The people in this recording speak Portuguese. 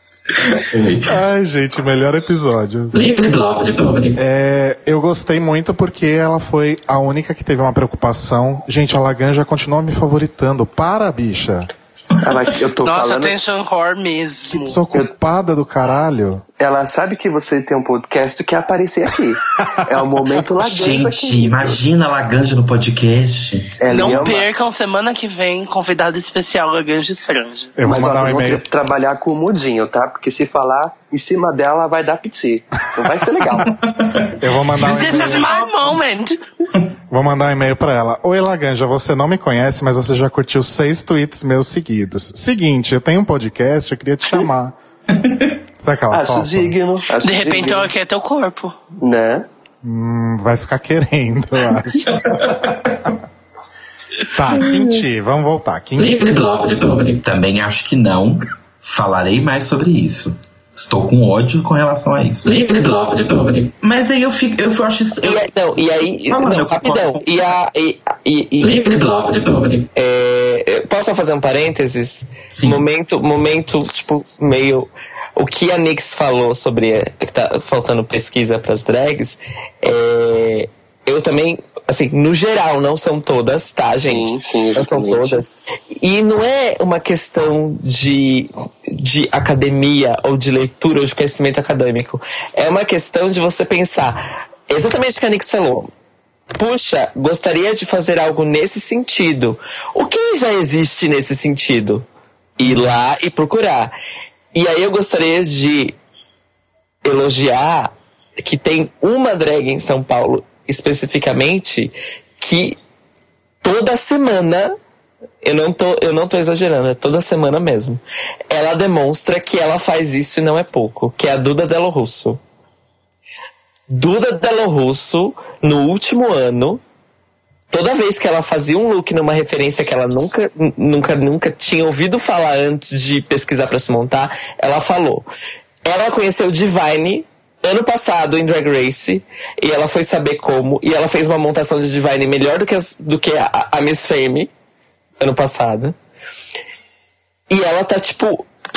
ai, gente, melhor episódio. Libre, blá, blá, blá, blá. É, eu gostei muito porque ela foi a única que teve uma preocupação. Gente, a Laganja continua me favoritando. Para, bicha. Ela, Ah, eu tô Nossa, falando. Attention Horror mesmo. Sou culpada do caralho. Ela sabe que você tem um podcast que aparecer aqui. É o momento lagueiro Gente, aqui. imagina a Laganja no podcast. Ela Não ia amar. percam, semana que vem, convidado especial Lagrange Estrange. Eu vou Mas mandar ela um vai e-mail. trabalhar com o mudinho, tá? Porque se falar em cima dela, ela vai dar piti. Não vai ser legal. Eu vou mandar um This is e-mail. my moment! Vou mandar um e-mail pra ela. Oi, Laganja, você não me conhece, mas você já curtiu seis tweets meus seguidos. Seguinte, eu tenho um podcast, eu queria te chamar. Será que ela acho topa? digno. Acho De repente, digno. ela quer teu corpo. Né? Hum, vai ficar querendo, eu acho. tá, Quinti, vamos voltar. Quinti. Libre, blá, blá, blá, blá. Também acho que não. Falarei mais sobre isso. Estou com ódio com relação a isso. Libre, blá, blá, blá, blá. Mas aí eu fico. Eu, eu acho isso. E, Eu, aí- não, e aí. Fala, não, meu, rapidão. fala. E a. E, e, e- Libre, blá, blá, blá, blá. É, eu posso só fazer um parênteses? Sim. Momento, momento, tipo, meio. O que a Nix falou sobre é, que tá faltando pesquisa pras drags, é, eu também, assim, no geral, não são todas, tá, gente? sim, não são exatamente. todas. E não é uma questão de, de academia, ou de leitura, ou de conhecimento acadêmico. É uma questão de você pensar exatamente o que a Nix falou puxa, gostaria de fazer algo nesse sentido. O que já existe nesse sentido? Ir lá e procurar. E aí eu gostaria de elogiar que tem uma drag em São Paulo especificamente que toda semana eu não tô eu não tô exagerando, é toda semana mesmo. Ela demonstra que ela faz isso e não é pouco, que é a Duda Delo Russo. Duda Delo Russo, no último ano, toda vez que ela fazia um look numa referência que ela nunca, n- nunca, nunca tinha ouvido falar antes de pesquisar pra se montar, ela falou. Ela conheceu Divine ano passado em Drag Race e ela foi saber como e ela fez uma montação de Divine melhor do que, as- do que a- a, a Miss Fame ano passado. E ela tá, tipo,